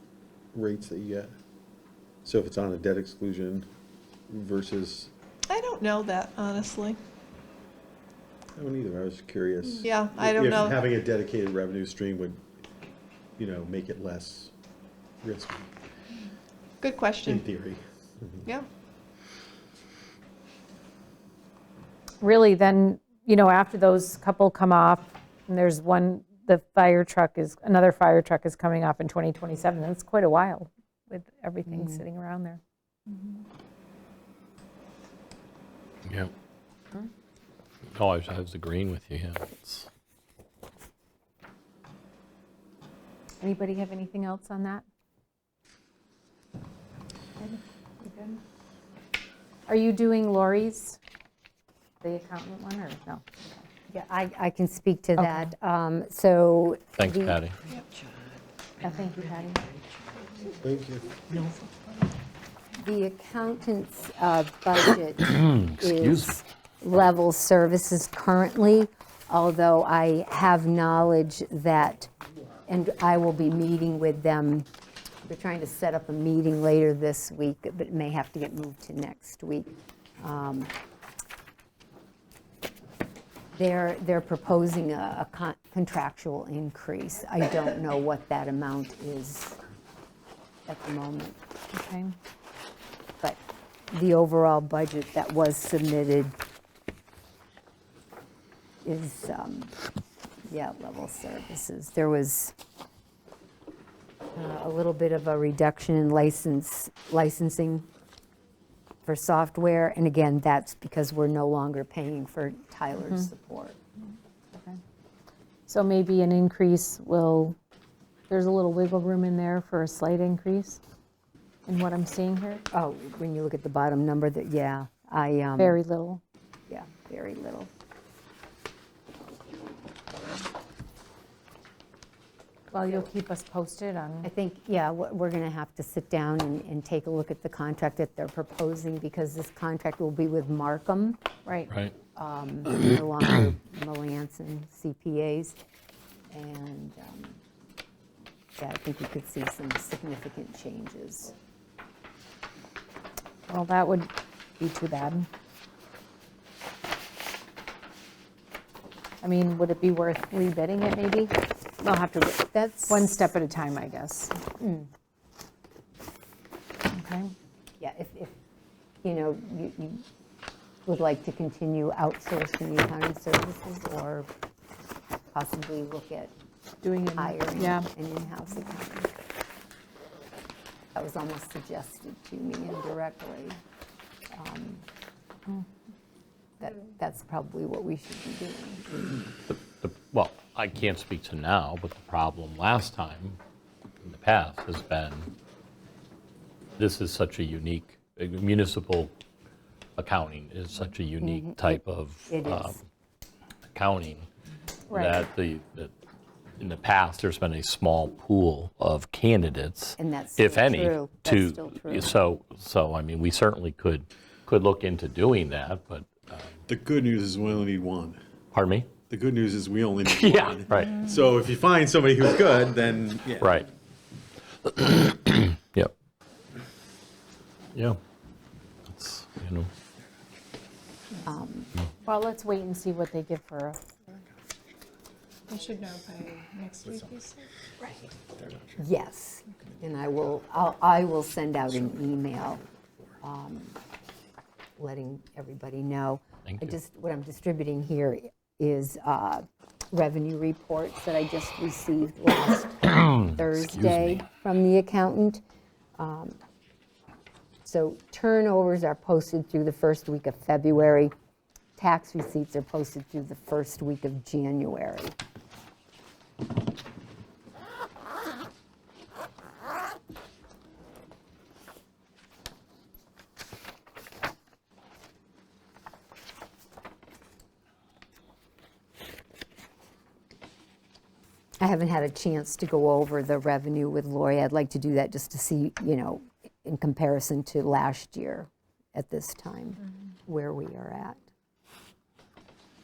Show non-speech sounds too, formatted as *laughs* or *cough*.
rates that you get? So if it's on a debt exclusion versus, I don't know that, honestly. I don't either, I was curious. Yeah, I don't If know. Having a dedicated revenue stream would, you know, make it less risky, Good in question. theory. Yeah. really then, you know, after those couple come off, and there's one, the fire truck is, another fire truck is coming off in 2027, that's quite a while with everything sitting around there. Yeah. Oh, I was, I was agreeing with you, yeah. It's- Anybody have anything else on that? Are you doing Lori's, the accountant one, or no? Yeah, I, I can speak to that. Um, So. Thanks, the- Patty. No, thank you, Patty. Thank you. The accountant's uh, budget Excuse is level services currently, although I have knowledge that, and I will be meeting with them. We're trying to set up a meeting later this week, but it may have to get moved to next week. Um, They're, they're proposing a a con- contractual increase. I don't know what that amount is at the moment Okay. but the overall budget that was submitted is, um, yeah, level services. There was uh, a little bit of a reduction in license, licensing for software, and again, that's because we're no longer paying for Tyler's support. So maybe an increase will, there's a little wiggle room in there for a slight increase in what I'm seeing here? Oh, when you look at the bottom number, that, yeah, I, um, Very little. yeah, very little. Well, you'll keep us posted on. I think, yeah, we're we're going to have to sit down and, and take a look at the contract that they're proposing, because this contract will be with Markham, Right. Right? no longer Melanson CPAs. And, um, yeah, I think we could see some significant changes. Well, that would be too bad. I mean, would it be worth rebidding it maybe? I'll have to, Hmm. That's. one step at a time, I guess. Okay, Yeah, if, if, you know, you, you would like to continue outsourcing the accounting services, or possibly look at doing it. hiring Yeah, an in-house accountant. That was almost suggested to me indirectly. um, That, that's probably what we should be doing. The- Well, I can't speak to now, but the problem last time, in the past, has been, this is such a unique, uh, municipal accounting is such a unique type of Mm-hmm. It is. um, accounting. right. that the, that in the past, there's been a small pool of candidates. And that's if still any, true. That's to- still true. So, so, I mean, we certainly could, could look into doing that, but, uh, The good news is we only need one. pardon me? The good news is we only need *laughs* Yeah, right, So if you find somebody who's good, then, yeah. right. *clears throat* Yep. Yeah. It's, you know, Well, let's wait and see what they give for, a- We should know by next week, you said? Yes, and I will, I'll- I will send out an email um, letting everybody know. Thank I you. just, what I'm distributing here is uh, revenue reports that I just received *clears throat* last Thursday from the accountant. Um, So turnovers are posted through the first week of February. Tax receipts are posted through the first week of January. I haven't had a chance to go over the revenue with Lori. I'd like to do that just to see, you know, in comparison to last year at this time, where we are at.